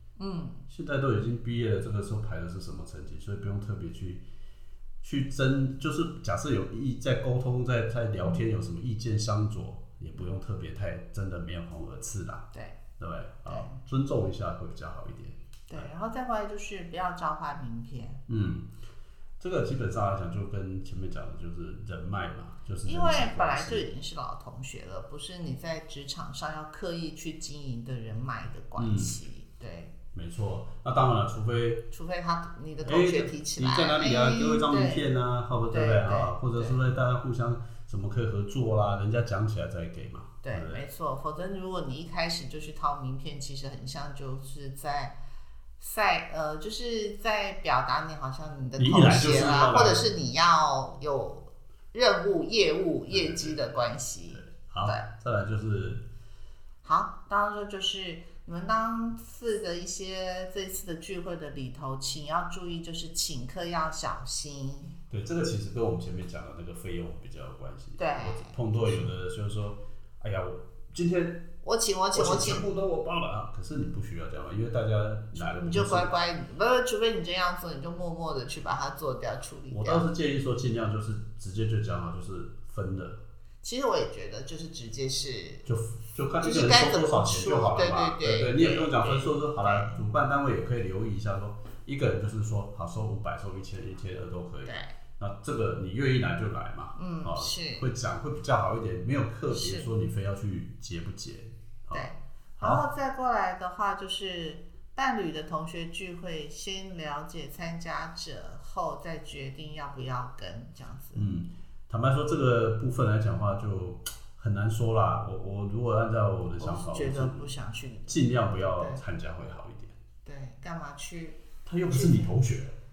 嗯，现在都已经毕业了，这个时候排的是什么成绩，所以不用特别去去争，就是假设有意在沟通在在聊天有什么意见相左，也不用特别太真的面红耳赤啦，对对不对？啊，尊重一下会比较好一点。对，然后再回来就是不要召唤名片，嗯，这个基本上来讲就跟前面讲的就是人脉嘛，就是人因为际本关来系就已经是老同学了，不是你在职场上要刻意去经营的人脉的关系。嗯对，没错，那当然了，除非除非他你的哎，同学提起来，你在哪里啊？哎给我一张名对片啊，好不对对不对对啊？或者对是说大家互相什么可以合作啦，人家讲起来再给嘛。对不，没错。否则如果你一开始就去掏名片，其实很像就是在在呃，就是在表达你好像你的你一头来就是衔要啊，来或者是你要有任务、业务、业绩的关系。好，再来就是好，当然说就是你们当次的一些这次的聚会的里头，请要注意，就是请客要小心。对这个其实跟我们前面讲的那个费用比较有关系。对我碰到有的就是说，哎呀，我今天我请，我请，我请全。部都我包了啊，可是你不需要这样嘛，因为大家来了你就不是乖乖，不是，除非你这样做，你就默默的去把它做掉、处理我掉。倒是建议说，尽量就是直接就讲好，就是分的，其实我也觉得，就是直接是就就看一就个是人该收怎多么少钱就好了嘛，出对对对对你也不对用讲分对数，说好了，主办单位也可以留意一下说，一个人就是说好收五百、收一千、一千二都可以对，，那这个你愿意来就来嘛，嗯啊，是会讲会比较好一点，没有特别是说你非要去结不结，啊对，然好，后再过来的话就是伴侣的同学聚会，先了解参加者后再决定要不要跟这样子。嗯，坦白说这个部分来讲的话就很难说啦，我我如果按照我的想法，我我是觉是得不想去，尽量不要对参加会好一点，对，干嘛去？他又不是你同学，